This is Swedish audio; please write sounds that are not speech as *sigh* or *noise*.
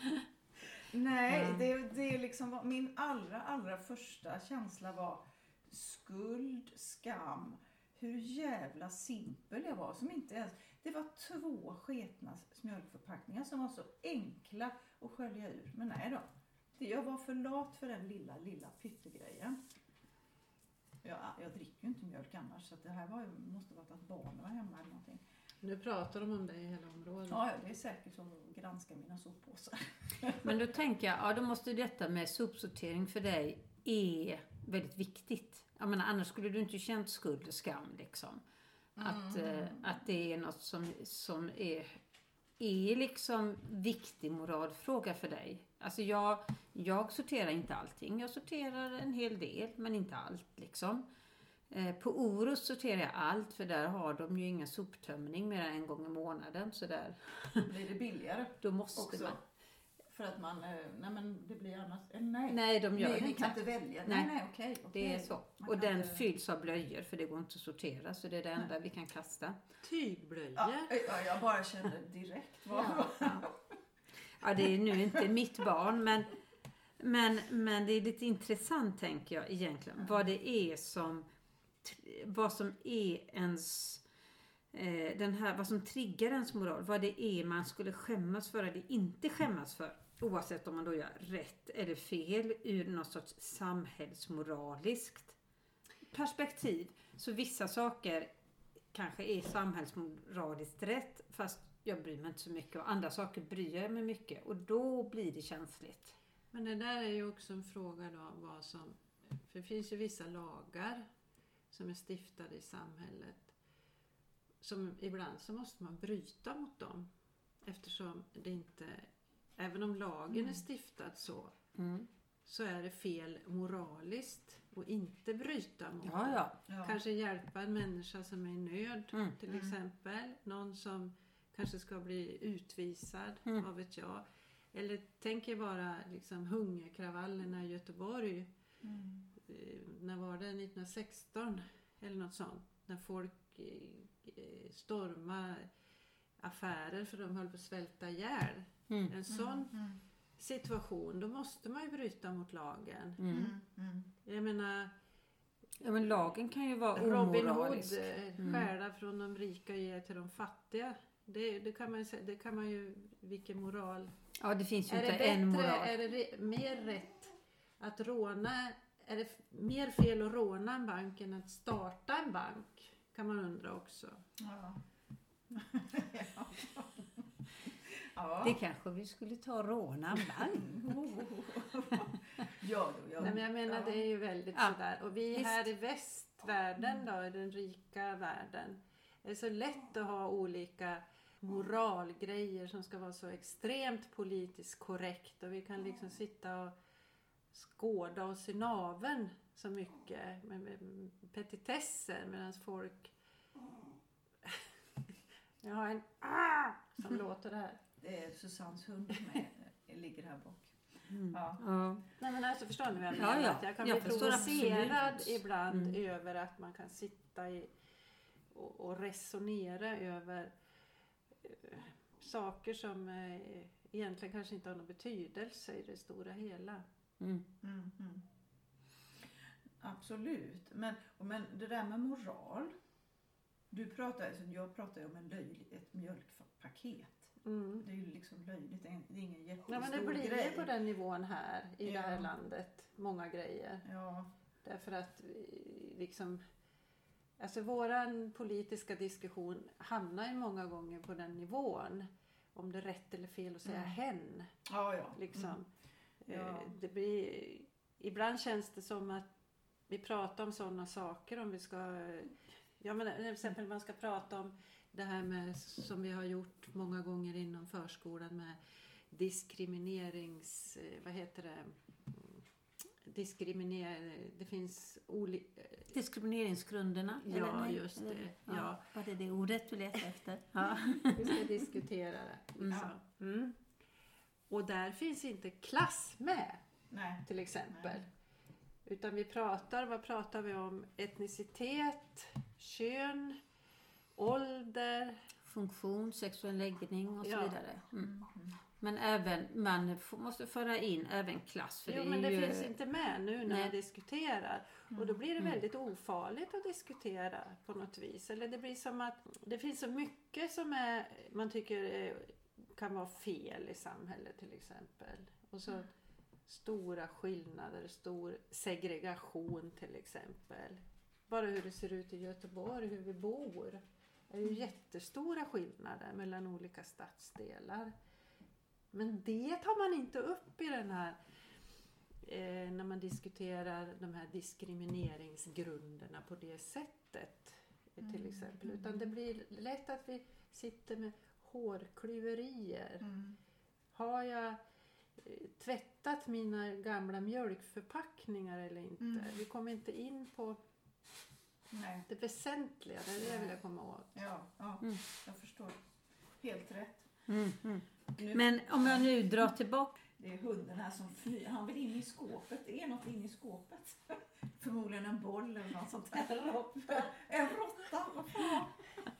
Nej, ja. det, det liksom var, min allra, allra första känsla var skuld, skam hur jävla simpel jag var. Som inte ens, det var två sketna mjölkförpackningar som var så enkla att skölja ur. Men nej då. Jag var för lat för den lilla, lilla pyttegrejen. Jag, jag dricker ju inte mjölk annars så det här var, måste varit att barnen var hemma eller någonting. Nu pratar de om det i hela området. Ja, ja, det är säkert som att granska mina soppåsar. *laughs* Men då tänker jag, ja då måste detta med sopsortering för dig är väldigt viktigt. Jag menar, annars skulle du inte känt skuld och skam liksom. Att, eh, att det är något som, som är, är liksom viktig moralfråga för dig. Alltså jag, jag sorterar inte allting. Jag sorterar en hel del, men inte allt liksom. Eh, På Orust sorterar jag allt för där har de ju ingen soptömning mer än en gång i månaden. Så där, Blir det billigare *laughs* då måste också? man. För att man, eh, nej men det blir annars, eh, nej. Nej, de gör nej, det inte. kan inte välja. Nej. Nej, nej, okej. Det okej. är så. Man Och den inte- fylls av blöjor för det går inte att sortera. Så det är det enda vi kan kasta. Tygblöjor. Ja, ja, jag bara kände direkt vad... Ja, det är nu inte mitt barn men, men, men det är lite intressant tänker jag egentligen. Vad det är som, vad som är ens, eh, den här, vad som triggar ens moral. Vad det är man skulle skämmas för eller inte skämmas för. Oavsett om man då gör rätt eller fel ur något sorts samhällsmoraliskt perspektiv. Så vissa saker kanske är samhällsmoraliskt rätt fast jag bryr mig inte så mycket och andra saker bryr jag mig mycket och då blir det känsligt. Men det där är ju också en fråga då vad som... För det finns ju vissa lagar som är stiftade i samhället. Som ibland så måste man bryta mot dem. Eftersom det inte... Även om lagen är stiftad så. Mm. Så är det fel moraliskt att inte bryta mot Ja, ja. Ja. Kanske hjälpa en människa som är i nöd Mm. till exempel. Någon som kanske ska bli utvisad, Mm. vad vet jag. Eller tänk er bara liksom hungerkravallerna i Göteborg. Mm. Eh, när var det? 1916 eller något sånt. När folk eh, stormade affärer för de höll på att svälta ihjäl. Mm. En sån Mm. situation, då måste man ju bryta mot lagen. Mm. Mm. Mm. Jag menar, Ja, men lagen kan ju vara Robin Hood, omoralisk. eh, Mm. stjäla från de rika och ge till de fattiga. Det, det, kan man, ju det kan man ju, vilken moral. Ja, det finns ju Är det inte bättre, en moral. är det re, mer rätt att råna, är det mer fel att råna en bank än att starta en bank? Kan man undra också. Ja. *laughs* ja. Det kanske vi skulle ta och råna en bank. *laughs* Ja, då, ja. Nej, men jag menar ja. det är ju väldigt Ja. sådär. Och vi Visst. här i västvärlden då, i den rika världen. Det är så lätt att ha olika moralgrejer som ska vara så extremt politiskt korrekt. Och vi kan liksom sitta och skåda oss i naveln så mycket med, med petitesser medan folk... *laughs* Jag har en ah, som låter det här. Det är Susannes hund med, *laughs* ligger här bak. Mm. Ja. Ja. Nej men alltså förstår ni vad jag Ja, menar? ja. Att jag kan Jag bli provocerad absolut. ibland Mm. över att man kan sitta i och, och resonera över eh, saker som eh, egentligen kanske inte har någon betydelse i det stora hela. Mm. Mm, mm. Absolut. Men, men det där med moral. Du pratar, alltså jag pratar ju om en löjlig, ett mjölkpaket. Mm. Det är ju liksom löjligt. Det är ingen jättestor Ja, men det blir grej. ju på den nivån här i det här Ja. landet. Många grejer. Ja. Därför att liksom Alltså våran politiska diskussion hamnar ju många gånger på den nivån. Om det är rätt eller fel att säga Mm. hen. Ja, ja. Liksom. Mm. Ja. Eh, Det blir, ibland känns det som att vi pratar om sådana saker om vi ska... Ja men till exempel man ska prata om det här med som vi har gjort många gånger inom förskolan med diskriminerings... eh, Vad heter det? Diskriminer... Det finns olika... Diskrimineringsgrunderna? Ja, just Eller- det. Ja. Var det det ordet du letade efter? *laughs* Ja. Vi ska diskutera det. Liksom. Mm. Och där finns inte klass med. Nej. till exempel. Nej. Utan vi pratar, vad pratar vi om? Etnicitet, kön, ålder. Funktion, sexuell läggning och så Ja. vidare. Mm. Men även, man måste föra in även klass. För Jo, det är men det ju, finns inte med nu när Nej. man diskuterar. Och då blir det Mm. väldigt ofarligt att diskutera på något vis. Eller det blir som att det finns så mycket som är, man tycker är, kan vara fel i samhället till exempel. Och så stora skillnader, stor segregation till exempel. Bara hur det ser ut i Göteborg, hur vi bor. Det är ju jättestora skillnader mellan olika stadsdelar. Men det tar man inte upp i den här eh, när man diskuterar de här diskrimineringsgrunderna på det sättet. eh, Till exempel. Utan det blir lätt att vi sitter med hårklyverier. Mm. Har jag eh, tvättat mina gamla mjölkförpackningar eller inte? Mm. Vi kommer inte in på Nej. det väsentliga. Det är det jag vill komma åt. Ja, ja Mm. jag förstår. Helt rätt. Mm, mm. Nu, Men om jag nu drar tillbaka. Det är hunden här som flyr. Han vill in i skåpet. Det är något in i skåpet. *laughs* Förmodligen en boll eller något sånt där. En råtta. Vad fan. *laughs*